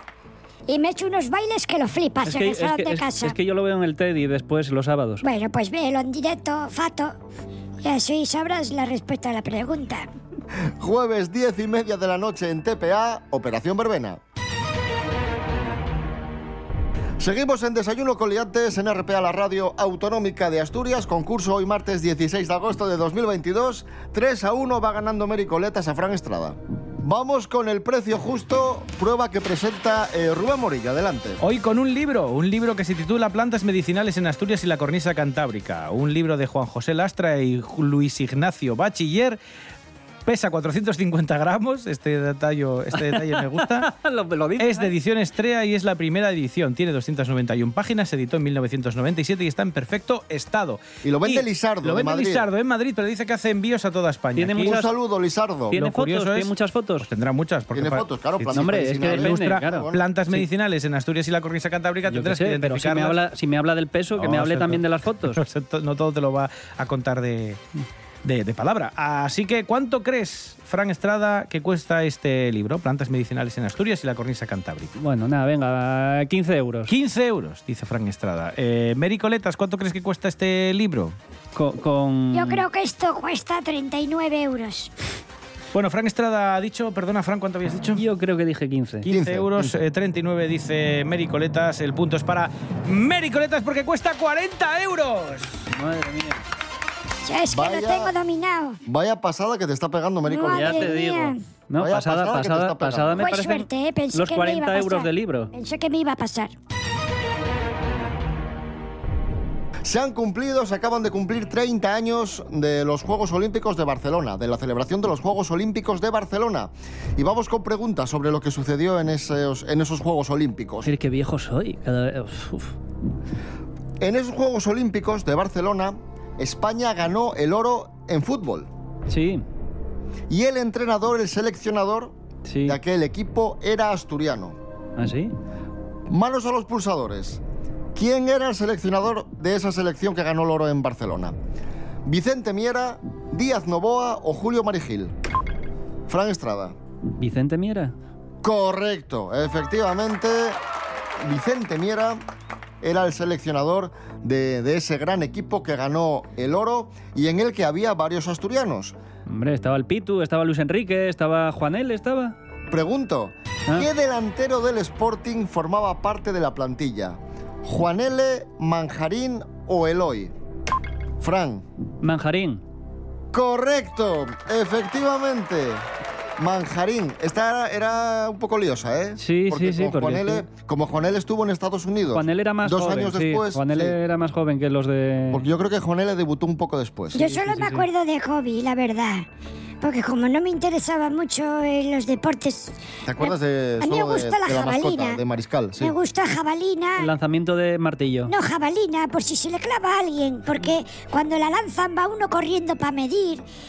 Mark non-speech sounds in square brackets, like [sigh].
Y me echo unos bailes que lo flipas Es en que, el es salón que- de es- casa. es que yo lo veo en el TED y después los sábados. Bueno, pues velo en directo, Fato. Y así sabrás la respuesta a la pregunta. Jueves, 10 y media de la noche en TPA, Operación Verbena. Seguimos en Desayuno con Liantes en RPA, la radio autonómica de Asturias. Concurso hoy martes 16 de agosto de 2022. 3 a 1 va ganando Mary Coletas a Fran Estrada. Vamos con el precio justo, prueba que presenta eh, Rubén Morilla. Adelante. Hoy con un libro, un libro que se titula Plantas medicinales en Asturias y la cornisa cantábrica, un libro de Juan José Lastra y Ju- Luis Ignacio Bachiller. Pesa 450 gramos, este detalle, este detalle me gusta. [laughs] lo, lo dice. Es de edición Estrella y es la primera edición. Tiene 291 páginas, se editó en 1997 y está en perfecto estado. Y lo vende Y Lisardo, Lo de vende Madrid. Lisardo en Madrid, pero dice que hace envíos a toda España. Tiene Aquí Un muchas- saludo, Lisardo. ¿Tiene lo fotos? curioso ¿Tiene es- muchas fotos? pues tendrá muchas. Porque Tiene pa- fotos, claro. Sí, plantas hombre, es que medicinales. depende, Ilustra claro. Bueno, plantas medicinales en Asturias y la cornisa cantábrica Yo qué tendrás sé, que pero si me, identificarlas. habla, si me habla del peso, que No, me hable exacto. también de las fotos. O sea, to- [laughs] No todo te lo va a contar de, de- de palabra. Así que, ¿cuánto crees, Fran Estrada, que cuesta este libro, Plantas Medicinales en Asturias y la Cornisa Cantábrica? Bueno, nada, venga, 15 euros. 15 euros, dice Fran Estrada. Eh, Mary Coletas, ¿cuánto crees que cuesta este libro? Co- Con, Yo creo que esto cuesta 39 euros. Bueno, Fran Estrada ha dicho, perdona, Fran, ¿cuánto habías dicho? Yo creo que dije 15. 15, euros, eh, 39 dice Mary Coletas. El punto es para Mary Coletas porque cuesta 40 euros. Madre mía. Yo es que Vaya. lo tengo dominado. Vaya pasada que te está pegando, Mary Coletas. Ya Madre te mía. digo. No, Vaya pasada, pasada que te está pasada, pegando. pasada me Fue parece. suerte, ¿eh? Pensé los que me 40 iba a euros pasar. de libro. Pensé que me iba a pasar. Se han cumplido, se acaban de cumplir 30 años de los Juegos Olímpicos de Barcelona, de la celebración de los Juegos Olímpicos de Barcelona. Y vamos con preguntas sobre lo que sucedió en esos, en esos Juegos Olímpicos. Joder, qué viejo soy. Cada vez- uf. En esos Juegos Olímpicos de Barcelona, España ganó el oro en fútbol. Sí, Y el entrenador, el seleccionador sí. de aquel equipo era asturiano. ¿Ah, sí? Manos a los pulsadores. ¿Quién era el seleccionador de esa selección que ganó el oro en Barcelona? ¿Vicente Miera, Díaz Novoa o Julio Marigil? Fran Estrada. ¿Vicente Miera? Correcto, efectivamente. Vicente Miera era el seleccionador de, de ese gran equipo que ganó el oro y en el que había varios asturianos. Hombre, estaba el Pitu, estaba Luis Enrique, estaba Juanel, estaba. Pregunto, Ah. ¿qué delantero del Sporting formaba parte de la plantilla? ¿Juanele, Manjarín o Eloy? Fran. Manjarín. Correcto, efectivamente. Manjarín. Esta era, era un poco liosa, ¿eh? Sí, sí, sí, Como, porque Juanele, como Juanele estuvo en Estados Unidos. Juanel era más Dos joven. años sí, después. Juanel sí. era más joven que los de. Porque yo creo que Juanele debutó un poco después. Yo solo sí, me sí. acuerdo de Kobe, la verdad. porque como no me interesaba mucho eh, los deportes... ¿Te acuerdas me- de, a mí solo me de- gusta la de la mascota, jabalina. de Mariscal? Sí. Me gusta El jabalina. lanzamiento de martillo. No, jabalina, por si se le clava a alguien, porque cuando la lanzan va uno corriendo para medir.